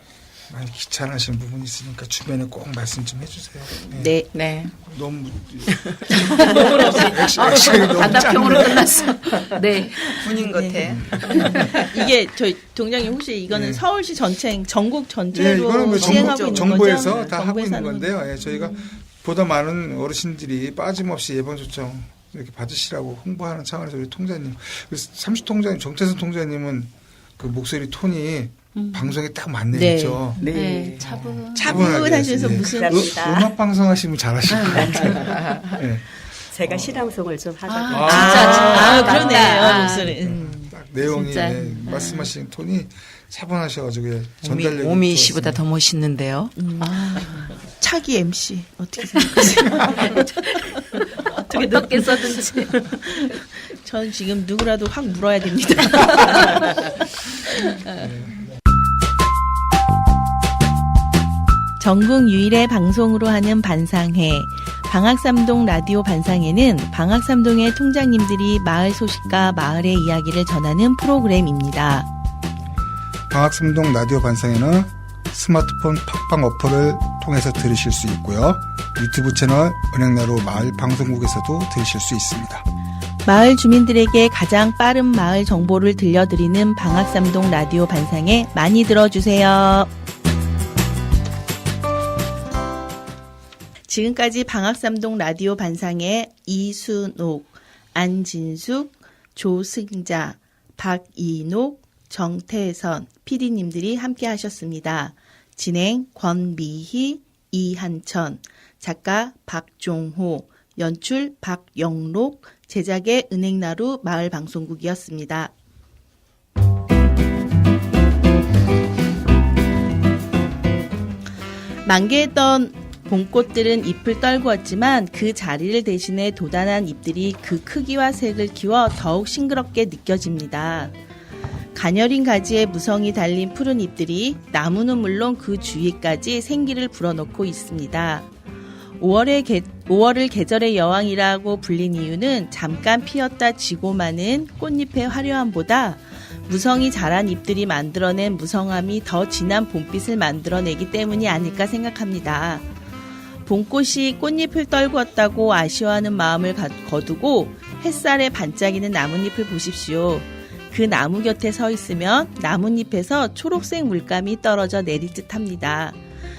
많이 귀찮아하시는 부분이 있으니까 주변에 꼭 말씀 좀 해주세요. 예. 네. 네. 너무 액션- 액션이 너무 단답형으로. 끝났어. 네. 군인 같아. 이게 저희 동장님 혹시 이거는 네. 서울시 전체 전국 예, 전체로 이거는 뭐 시행하고 정부, 있는 정부에서 거죠? 다 하고 정부에서 있는 건데요. 예, 저희가 보다 많은 어르신들이 빠짐없이 예방접종 이렇게 받으시라고 홍보하는 차원에서 우리 통장님, 그래서 삼수 통장님, 정태선 통장님은 그 목소리 톤이 방송에 딱 맞네, 네. 그죠? 네. 차분. 차분하셔서 예. 무슨 음, 음악 방송 하시면 잘하실 것 같아요. 예. 제가 실황송을 좀 하거든요. 아, 아, 진짜. 아, 그러네. 맞다. 어, 목소리. 음. 딱 내용이. 네, 말씀하시는 톤이 차분하셔가지고 예, 전달력이 오미. 씨보다 더 멋있는데요. 차기 MC 어떻게 생각하세요? 어떻게 넓게 써든지. 전 지금 누구라도 확 물어야 됩니다. 전국 유일의 방송으로 하는 반상회. 방학삼동 라디오 반상회는 방학삼동의 통장님들이 마을 소식과 마을의 이야기를 전하는 프로그램입니다. 방학삼동 라디오 반상에는 스마트폰 팟빵 어플을 통해서 들으실 수 있고요. 유튜브 채널 은행나루 마을 방송국에서도 들으실 수 있습니다. 마을 주민들에게 가장 빠른 마을 정보를 들려드리는 방학삼동 라디오 반상회 많이 들어주세요. 지금까지 방학삼동 라디오 반상회 이순옥, 안진숙, 조승자, 박이녹, 정태선 PD님들이 함께 하셨습니다. 진행 권미희, 이한천, 작가 박종호, 연출 박영록, 제작의 은행나루 마을방송국이었습니다. 만개했던 봄꽃들은 잎을 떨구었지만 그 자리를 대신해 도단한 잎들이 그 크기와 색을 키워 더욱 싱그럽게 느껴집니다. 가녀린 가지에 무성이 달린 푸른 잎들이 나무는 물론 그 주위까지 생기를 불어넣고 있습니다. 5월의 개, 5월을 계절의 여왕이라고 불린 이유는 잠깐 피었다 지고 마는 꽃잎의 화려함보다 무성이 자란 잎들이 만들어낸 무성함이 더 진한 봄빛을 만들어내기 때문이 아닐까 생각합니다. 봄꽃이 꽃잎을 떨구었다고 아쉬워하는 마음을 가- 거두고 햇살에 반짝이는 나뭇잎을 보십시오. 그 나무 곁에 서 있으면 나뭇잎에서 초록색 물감이 떨어져 내릴 듯 합니다.